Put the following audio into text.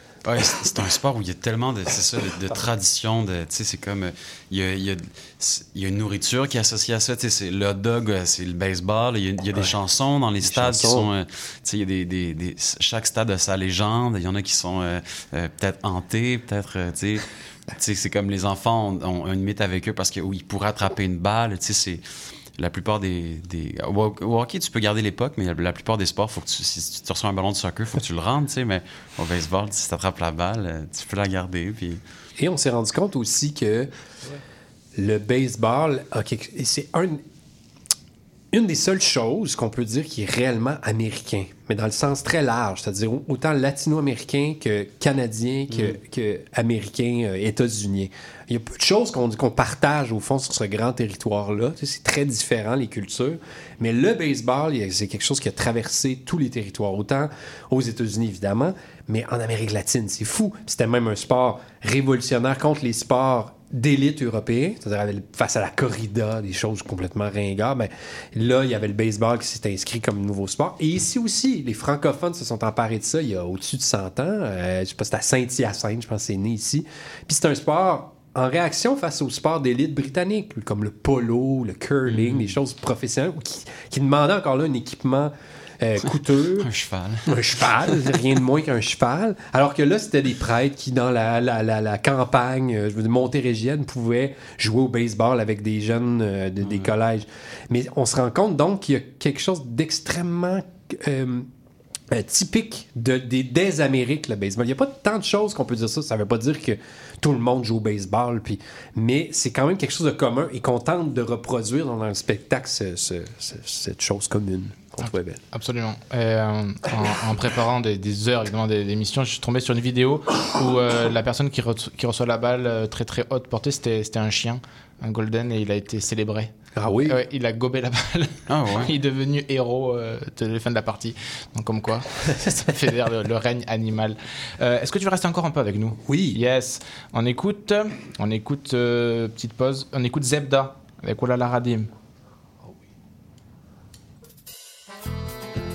Ouais, c'est un sport où il y a tellement de, ça, de, de traditions. De, tu sais, c'est comme. Il y, a, il, y a, il y a une nourriture qui est associée à ça. tu sais, C'est le hot dog, c'est le baseball. Il y a, il y a des Ouais. chansons dans les Des stades qui sont. euh, tu sais, il y a des, des, des- chaque stade a sa légende. Il y en a qui sont euh, euh, peut-être hantés, peut-être. euh, c'est comme les enfants ont, ont une mythe avec eux parce qu'ils pourraient attraper une balle. Tu sais, c'est la plupart des, des au au hockey tu peux garder l'époque mais la plupart des sports faut que tu, si tu reçois un ballon de soccer faut que tu le rentres tu sais mais au baseball si tu attrapes la balle euh, tu peux la garder puis Et on s'est rendu compte aussi que le baseball, c'est un, une des seules choses qu'on peut dire qui est réellement américain, mais dans le sens très large, c'est-à-dire autant latino-américain que canadien que, que américain, euh, états-unien. Il y a peu de choses qu'on partage au fond sur ce grand territoire-là. Tu sais, c'est très différent les cultures, mais le baseball, c'est quelque chose qui a traversé tous les territoires, autant aux États-Unis évidemment, mais en Amérique latine, c'est fou. C'était même un sport révolutionnaire contre les sports d'élite européens, c'est-à-dire face à la corrida, des choses complètement ringards. Ben, là, il y avait le baseball qui s'est inscrit comme nouveau sport. Et ici aussi, les francophones se sont emparés de ça il y a au-dessus de 100 ans. Euh, je sais pas, c'était à Saint-Hyacinthe, je pense que c'est né ici. Puis c'est un sport en réaction face aux sports d'élite britanniques, comme le polo, le curling, des choses professionnelles, qui, qui demandaient encore là un équipement euh, coûteux. un cheval Un cheval, rien de moins qu'un cheval. Alors que là, c'était des prêtres qui, dans la, la, la, la campagne, euh, je veux dire, montérégienne, pouvaient jouer au baseball avec des jeunes euh, de- des collèges. Mais on se rend compte donc qu'il y a quelque chose d'extrêmement typique de, des, des Amériques, le baseball. Il n'y a pas tant de choses qu'on peut dire ça. Ça ne veut pas dire que tout le monde joue au baseball, puis, mais c'est quand même quelque chose de commun et qu'on tente de reproduire dans un spectacle ce- ce- ce- cette chose commune qu'on trouvait belle. Absolument. Euh, en, en préparant des, des heures évidemment des- d'émissions, je suis tombé sur une vidéo où euh, la personne qui, re- qui reçoit la balle euh, très très haute portée, c'était c'était un chien, un golden, et il a été célébré. Ah oui Il a gobé la balle. Ah ouais. il est devenu héros euh, de la fin de la partie. Donc comme quoi, ça fédère le, le règne animal. Euh, Est-ce que tu veux rester encore un peu avec nous? Oui. Yes. On écoute, on écoute, euh, petite pause, on écoute Zebda avec Oulala Radim.